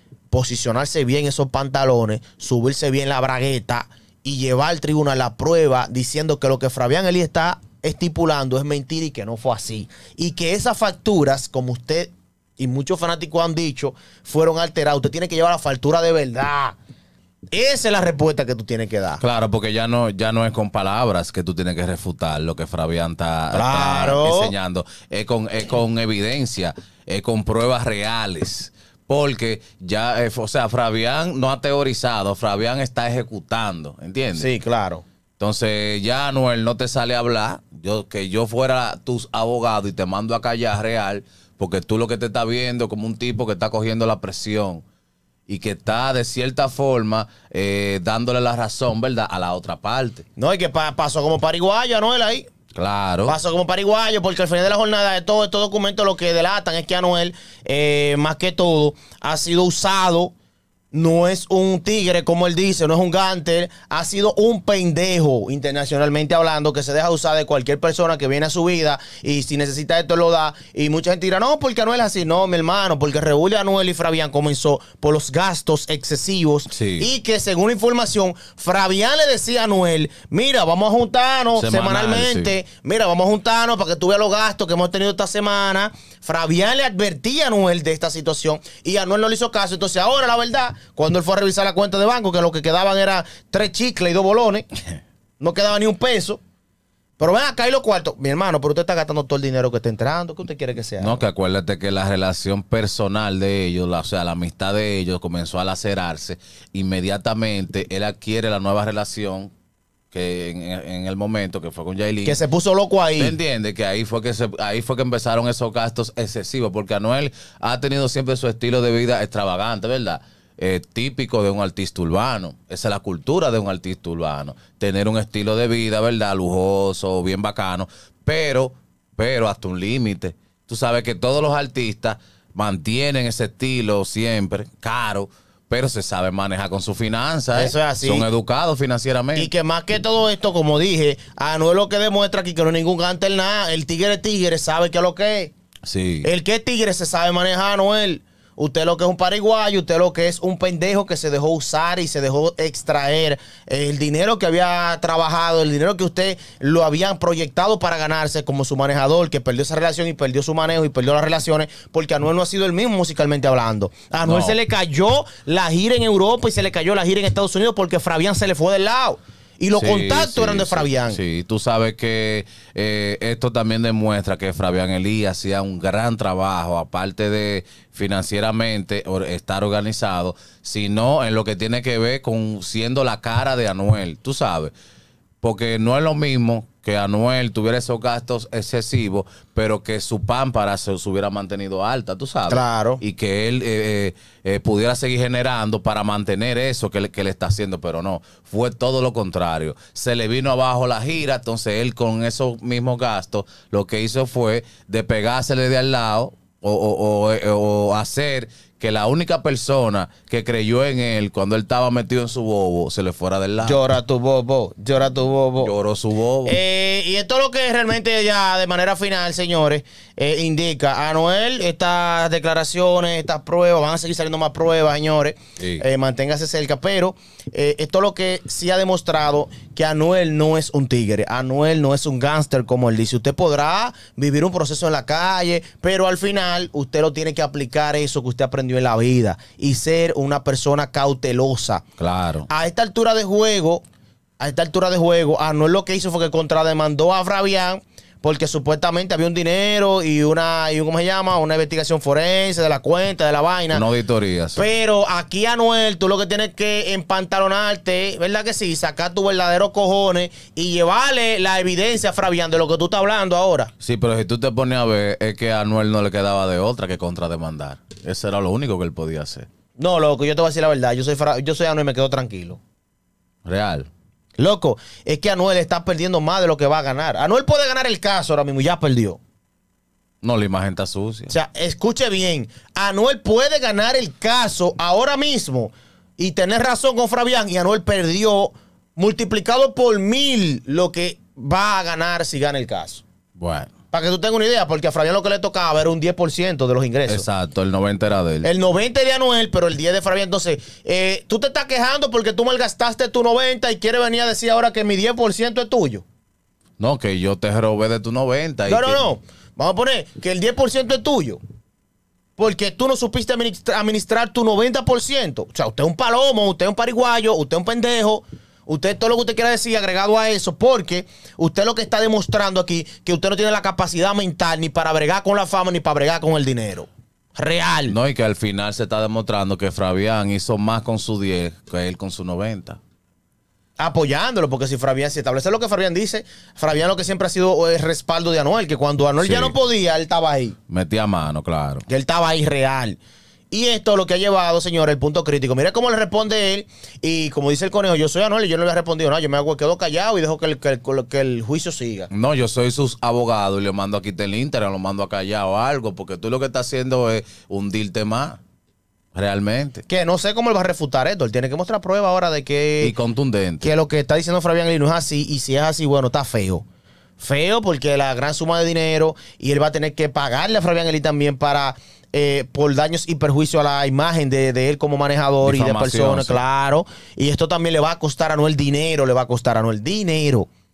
posicionarse bien esos pantalones, subirse bien la bragueta y llevar al tribunal la prueba diciendo que lo que Fabián Elí está estipulando es mentira y que no fue así. Y que esas facturas, como usted y muchos fanáticos han dicho, fueron alteradas. Usted tiene que llevar la factura de verdad. Esa es la respuesta que tú tienes que dar. Claro, porque ya no, ya no es con palabras que tú tienes que refutar lo que Fabián está, está enseñando. Es con, es con evidencia, es con pruebas reales. Porque ya, eh, o sea, Fabián no ha teorizado, Fabián está ejecutando, ¿entiendes? Sí, claro. Entonces, ya Anuel no te sale a hablar. Yo, que yo fuera tus abogados y te mando a callar real, porque tú lo que te estás viendo como un tipo que está cogiendo la presión y que está de cierta forma eh, dándole la razón, ¿verdad? A la otra parte. No, y que pa- pasó como pariguayo. Él ahí. Claro. Paso como pariguayo, porque al final de la jornada de todo estos documentos lo que delatan es que Anuel, eh, más que todo, ha sido usado. No es un tigre, como él dice, no es un ganter. Ha sido un pendejo, internacionalmente hablando, que se deja usar de cualquier persona que viene a su vida y si necesita esto lo da. Y mucha gente dirá, no, porque Anuel es así. No, mi hermano, porque Reúl Anuel y Fabián comenzó por los gastos excesivos. Sí. Y que según información, Fabián le decía a Anuel, mira, vamos a juntarnos Semanal, semanalmente. Mira, vamos a juntarnos para que tú veas los gastos que hemos tenido esta semana. Fabián le advertía a Anuel de esta situación y Anuel no le hizo caso. Entonces, ahora, la verdad, cuando él fue a revisar la cuenta de banco, que lo que quedaban era tres chicles y dos bolones, no quedaba ni un peso. Pero ven acá y los cuartos. Mi hermano, pero usted está gastando todo el dinero que está entrando. ¿Qué usted quiere que sea? No, que acuérdate que la relación personal de ellos, la- o sea, la amistad de ellos comenzó a lacerarse. Inmediatamente él adquiere la nueva relación que en, en el momento que fue con Yailin. Que se puso loco ahí. ¿Te entiendes? Que ahí fue que se, ahí fue que empezaron esos gastos excesivos, porque Anuel ha tenido siempre su estilo de vida extravagante, ¿verdad? Eh, típico de un artista urbano. Esa es la cultura de un artista urbano. Tener un estilo de vida, ¿verdad? Lujoso, bien bacano, pero, pero hasta un límite. Tú sabes que todos los artistas mantienen ese estilo siempre, caro, pero se sabe manejar con sus finanzas. ¿eh? Eso es así. Son educados financieramente. Y que más que todo esto, como dije, Anuel lo que demuestra aquí que no es ningún gante nada. El tigre tigre sabe que es lo que es. sí. El que es tigre se sabe manejar, Anuel. Usted lo que es un pariguayo, usted lo que es un pendejo que se dejó usar y se dejó extraer el dinero que había trabajado, el dinero que usted lo habían proyectado para ganarse como su manejador, que perdió esa relación y perdió su manejo y perdió las relaciones, porque Anuel no ha sido el mismo musicalmente hablando. A Anuel No. se le cayó la gira en Europa y se le cayó la gira en Estados Unidos porque Fabián se le fue del lado. Y los Sí, contactos sí, eran de Fabián. Sí, tú sabes que eh, esto también demuestra que Fabián Elías hacía un gran trabajo, aparte de financieramente estar organizado, sino en lo que tiene que ver con siendo la cara de Anuel, tú sabes. Porque no es lo mismo que Anuel tuviera esos gastos excesivos, pero que su pámpara se, se hubiera mantenido alta, tú sabes. Claro. Y que él eh, eh, eh, pudiera seguir generando para mantener eso que le, que le está haciendo, pero no, fue todo lo contrario. Se le vino abajo la gira, entonces él con esos mismos gastos lo que hizo fue despegársele de al lado o, o- o- o hacer que la única persona que creyó en él cuando él estaba metido en su bobo se le fuera del lado. Llora tu bobo, llora tu bobo. Lloró su bobo. Eh, y esto es lo que realmente ya de manera final, señores, eh, indica. Anuel, estas declaraciones, estas pruebas, van a seguir saliendo más pruebas, señores. Sí. Eh, manténgase cerca. Pero eh, esto es lo que sí ha demostrado que Anuel no es un tigre. Anuel no es un gángster, como él dice. Usted podrá vivir un proceso en la calle, pero al final usted lo tiene que aplicar eso que usted aprendió en la vida y ser una persona cautelosa claro. a esta altura de juego, a esta altura de juego, Anuel lo que hizo fue que contrademandó a Fabián porque supuestamente había un dinero y una, y un, ¿cómo se llama? Una investigación forense de la cuenta, de la vaina. Una auditoría. sí. Pero aquí, Anuel, tú lo que tienes que empantalonarte, ¿verdad que sí? Sacar tus verdaderos cojones y llevarle la evidencia a Fabián de lo que tú estás hablando ahora. Sí, pero si tú te pones a ver, es que a Anuel no le quedaba de otra que contrademandar. Eso era lo único que él podía hacer. No, loco, yo te voy a decir la verdad. Yo soy, Fra- yo soy Anuel y me quedo tranquilo. Real. Loco, es que Anuel está perdiendo más de lo que va a ganar. Anuel puede ganar el caso ahora mismo, y ya perdió. No, la imagen está sucia. O sea, escuche bien, Anuel puede ganar el caso ahora mismo y tener razón con Fabián y Anuel perdió multiplicado por mil lo que va a ganar si gana el caso. Bueno, Para que tú tengas una idea, porque a Fabián lo que le tocaba era un 10% de los ingresos. exacto, el 90 era de él. El 90 de Anuel, pero el 10 de Fabián. Entonces, eh, tú te estás quejando porque tú malgastaste tu 90 y quieres venir a decir ahora que mi 10% es tuyo. No, que yo te robé de tu 90. y No, no, que- no. Vamos a poner que el 10% es tuyo. Porque tú no supiste administra- administrar tu 90%. O sea, usted es un palomo, usted es un pariguayo, usted es un pendejo. Usted todo lo que usted quiera decir agregado a eso, porque usted lo que está demostrando aquí que usted no tiene la capacidad mental ni para bregar con la fama ni para bregar con el dinero. Real. No, y que al final se está demostrando que Fabián hizo más con su 10 que él con su 90. apoyándolo, porque si Fabián, si establece lo que Fabián dice, Fabián lo que siempre ha sido es respaldo de Anuel, que cuando Anuel ya no podía, él estaba ahí. Metía mano, claro. que él estaba ahí real. Y esto es lo que ha llevado, señor, el punto crítico. Mira cómo le responde él. Y como dice el conejo, yo soy Anuel y yo no le he respondido nada. Yo me hago, quedo callado y dejo que el, que el- que el juicio siga. No, yo soy sus abogados y le mando aquí el Instagram, lo mando a callar o algo, porque tú lo que estás haciendo es hundirte más. Realmente. Que no sé cómo él va a refutar esto. Él tiene que mostrar prueba ahora de Y que, contundente. que lo que está diciendo Fabián Lee no es así. Y si es así, bueno, está feo. Feo porque la gran suma de dinero y él va a tener que pagarle a Fabián Eli también para eh, por daños y perjuicio a la imagen de, de él como manejador y de sí. claro. Y esto también le va a costar a Noel dinero, le va a costar a Noel dinero.